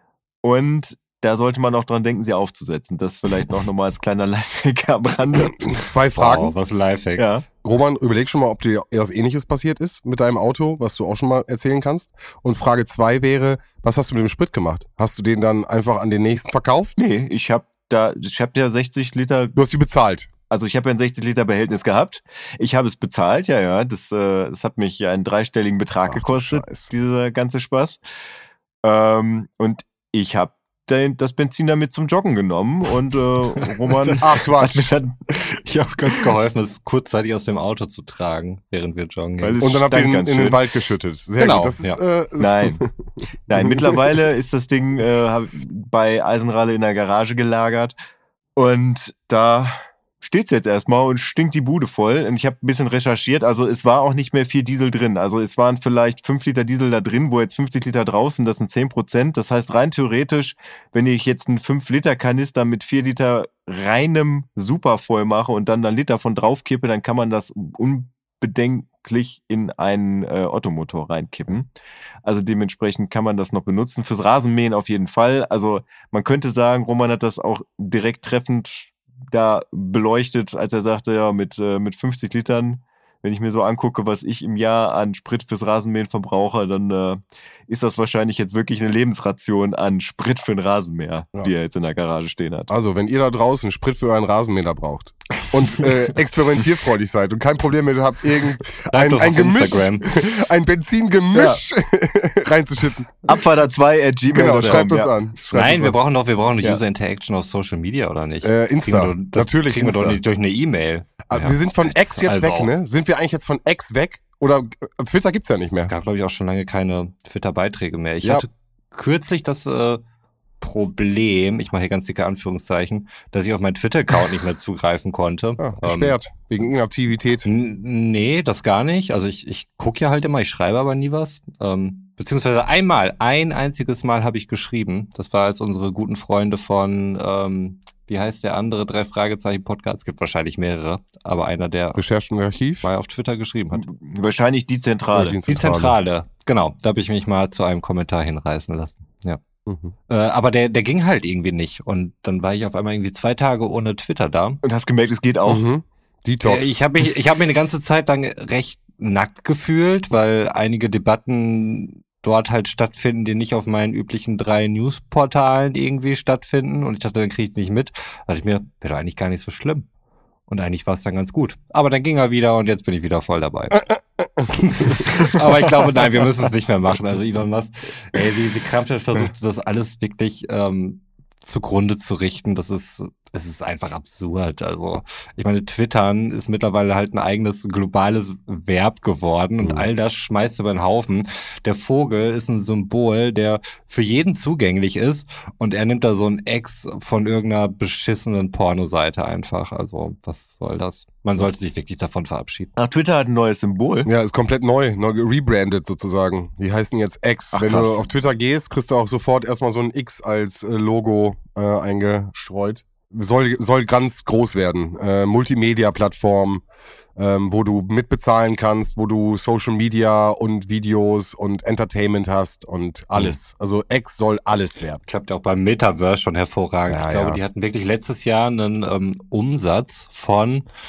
Und da sollte man auch dran denken, sie aufzusetzen. Das vielleicht noch nochmal als kleiner Lifehack am Rande. Zwei Fragen. Wow, was ein Lifehack. Ja. Roman, überleg schon mal, ob dir etwas ähnliches passiert ist mit deinem Auto, was du auch schon mal erzählen kannst. Und Frage zwei wäre, was hast du mit dem Sprit gemacht? Hast du den dann einfach an den nächsten verkauft? Nee, ich habe da, ich habe ja 60 Liter Du hast die bezahlt. Also ich habe ja ein 60 Liter Behältnis gehabt. Ich habe es bezahlt, ja, ja. Das, äh, das hat mich ja einen dreistelligen Betrag Ach gekostet, dieser ganze Spaß. Ähm, und ich habe das Benzin damit zum Joggen genommen und äh, Roman Ach hat mir Quatsch. dann, Ich habe ganz geholfen, es kurzzeitig aus dem Auto zu tragen, während wir joggen. Weil Und dann habt ihr ihn ganz in den. Wald geschüttet. Sehr Genau, ist, ja. äh, Nein. Nein, mittlerweile ist das Ding äh, bei Eisenralle in der Garage gelagert und da steht's jetzt erstmal und stinkt die Bude voll. Und ich habe ein bisschen recherchiert, also es war auch nicht mehr viel Diesel drin. Also es waren vielleicht 5 Liter Diesel da drin, wo jetzt 50 Liter draußen, das sind 10 Prozent. Das heißt rein theoretisch, wenn ich jetzt einen 5 Liter Kanister mit 4 Liter reinem Super voll mache und dann einen Liter von drauf kippe, dann kann man das unbedenklich in einen äh, Ottomotor reinkippen. Also dementsprechend kann man das noch benutzen. Fürs Rasenmähen auf jeden Fall. Also man könnte sagen, Roman hat das auch direkt treffend da beleuchtet, als er sagte, ja, mit, äh, mit 50 Litern, wenn ich mir so angucke, was ich im Jahr an Sprit fürs Rasenmähen verbrauche, dann äh, ist das wahrscheinlich jetzt wirklich eine Lebensration an Sprit für den Rasenmäher, Ja. die er jetzt in der Garage stehen hat. Also, wenn ihr da draußen Sprit für euren Rasenmäher braucht und äh, experimentierfreudig seid und kein Problem mit habt, irgendein ein Gemisch, Instagram. ein Benzingemisch reinzuschütten. Abfahrer2 at gmail. Genau, schreibt das an. Schreibt Nein, das wir an. brauchen doch, wir brauchen Ja. User Interaction auf Social Media oder nicht? Äh, Insta. Kriegen wir Natürlich kriegen wir doch Insta. nicht durch eine E-Mail. Ah, Ja. Wir sind von X jetzt Also weg, ne? Sind wir eigentlich jetzt von X weg? Oder äh, Twitter gibt's ja nicht mehr. Es gab, glaube ich, auch schon lange keine Twitter-Beiträge mehr. Ich Ja. hatte kürzlich das äh, Problem, ich mache hier ganz dicke Anführungszeichen, dass ich auf meinen Twitter-Account nicht mehr zugreifen konnte. Ah, Ähm, gesperrt. Wegen Inaktivität. Nee, das gar nicht. Also ich, ich gucke ja halt immer, ich schreibe aber nie was. Ähm, beziehungsweise einmal, ein einziges Mal habe ich geschrieben. Das war als unsere guten Freunde von, ähm, wie heißt der andere drei Fragezeichen Podcast? Es gibt wahrscheinlich mehrere, aber einer, der Recherchen Archiv. mal auf Twitter geschrieben hat. Wahrscheinlich die Zentrale. Oder Die Zentrale, genau. Da habe ich mich mal zu einem Kommentar hinreißen lassen. Ja. Mhm. Äh, aber der, der ging halt irgendwie nicht. Und dann war ich auf einmal irgendwie zwei Tage ohne Twitter da. Und hast gemerkt, es geht auch. Mhm. Detox. Ich habe mich, ich hab mich eine ganze Zeit lang recht nackt gefühlt, weil einige Debatten dort halt stattfinden, die nicht auf meinen üblichen drei Newsportalen irgendwie stattfinden. Und ich dachte, dann kriege ich nicht mit. Da dachte ich mir, wäre doch eigentlich gar nicht so schlimm. Und eigentlich war es dann ganz gut. Aber dann ging er wieder und jetzt bin ich wieder voll dabei. Aber ich glaube, nein, wir müssen es nicht mehr machen. Also Elon Musk, ey, wie, wie krampfhaft versucht das alles wirklich ähm, zugrunde zu richten. Das ist es ist einfach absurd. Also, ich meine, Twittern ist mittlerweile halt ein eigenes globales Verb geworden und mhm. all das schmeißt über den Haufen. Der Vogel ist ein Symbol, der für jeden zugänglich ist und er nimmt da so ein Ex von irgendeiner beschissenen Pornoseite einfach. Also, was soll das? Man sollte sich wirklich davon verabschieden. Ach, Twitter hat ein neues Symbol. Ja, ist komplett neu, neu rebrandet sozusagen. Die heißen jetzt X. Ach, Wenn krass. du auf Twitter gehst, kriegst du auch sofort erstmal so ein X als äh, Logo äh, eingestreut soll, soll ganz groß werden. Äh, Multimedia-Plattform, ähm, wo du mitbezahlen kannst, wo du Social Media und Videos und Entertainment hast und alles. Mhm. Also X soll alles werden. Klappt ja auch beim Metaverse schon hervorragend. Ja, ich glaube, ja. die hatten wirklich letztes Jahr einen ähm, Umsatz von,